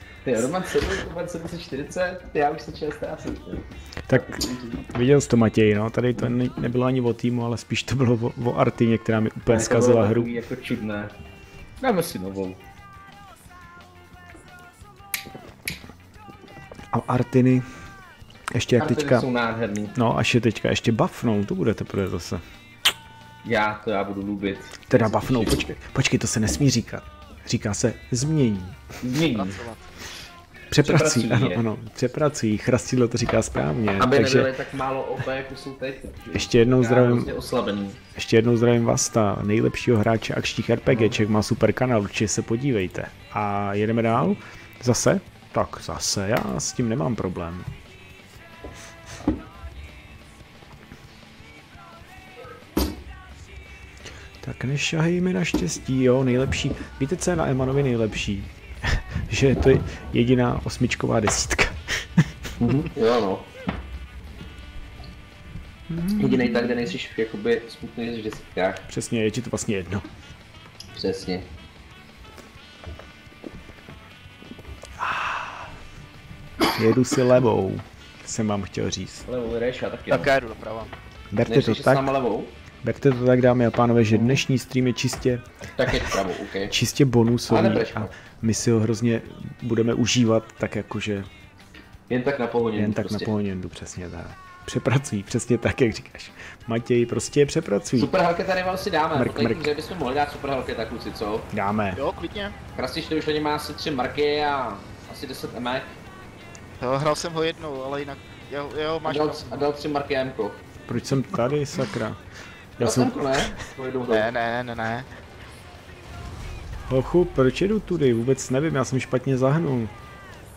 Ty, Roman 7, Roman 740, ty já už se čas ztrácím. Tak viděl jsi to Matěj, no, tady to ne, nebylo ani o týmu, ale spíš to bylo o, o Artině, která mi úplně zkazila hru. Jako čudné. Dáme si novou. A Artiny, ještě jak Artiny teďka, jsou nádherný. no až je teďka ještě buffnou, to bude teprve zase. Já to já budu lubit. Teda buffnou, počkej, počkej, to se nesmí říkat. Říká se změní. Změní. Pracovat. Přepracují, Přepracují ano, je. ano, přepracují, Chrastidlo to říká správně, Aby takže nebyly tak málo OP, jako jsou teď. Ještě jednou já zdravím. Oslabený. ještě jednou zdravím Vasta, nejlepšího hráče akčních RPGček, má super kanál, určitě se podívejte. A jedeme dál? Zase? Tak zase, já s tím nemám problém. Tak nešahejme na štěstí, jo, nejlepší. Víte, co je na Emanovi nejlepší? že to je jediná osmičková desítka. Jo no. Jedinej tak, kde nejsi jakoby smutný v desítkách. Přesně, je ti to vlastně jedno. Přesně. Jedu si levou, jsem vám chtěl říct. Levou jdeš, já taky. Tak já jdu doprava. Berte to tak, náma levou? Berte to tak, dámy a pánové, že dnešní stream je čistě, Tak je vpravo, OK. čistě bonusový Ale nebrečme. a my si ho hrozně budeme užívat tak jakože Jen tak na pohodě. jen tak na pohoněndu, přesně tak. Přepracují, přesně tak, jak říkáš. Matěj, prostě je přepracují. Super Helke tady vám si dáme, Mrk, mrk. hře bychom mohli dát Super Helke tak kluci, co? Dáme. Jo, klidně. Krastiš to už ani má asi 3 marky a asi 10 emek. Jo, hrál jsem ho jednou, ale jinak, jo, jo A máš dal, pravdu. a dal 3 marky Mko. Proč jsem tady, sakra? Já jsem, ne? Ne, ne, ne, ne. hochu, proč jedu tudy? Vůbec nevím, já jsem špatně zahnul.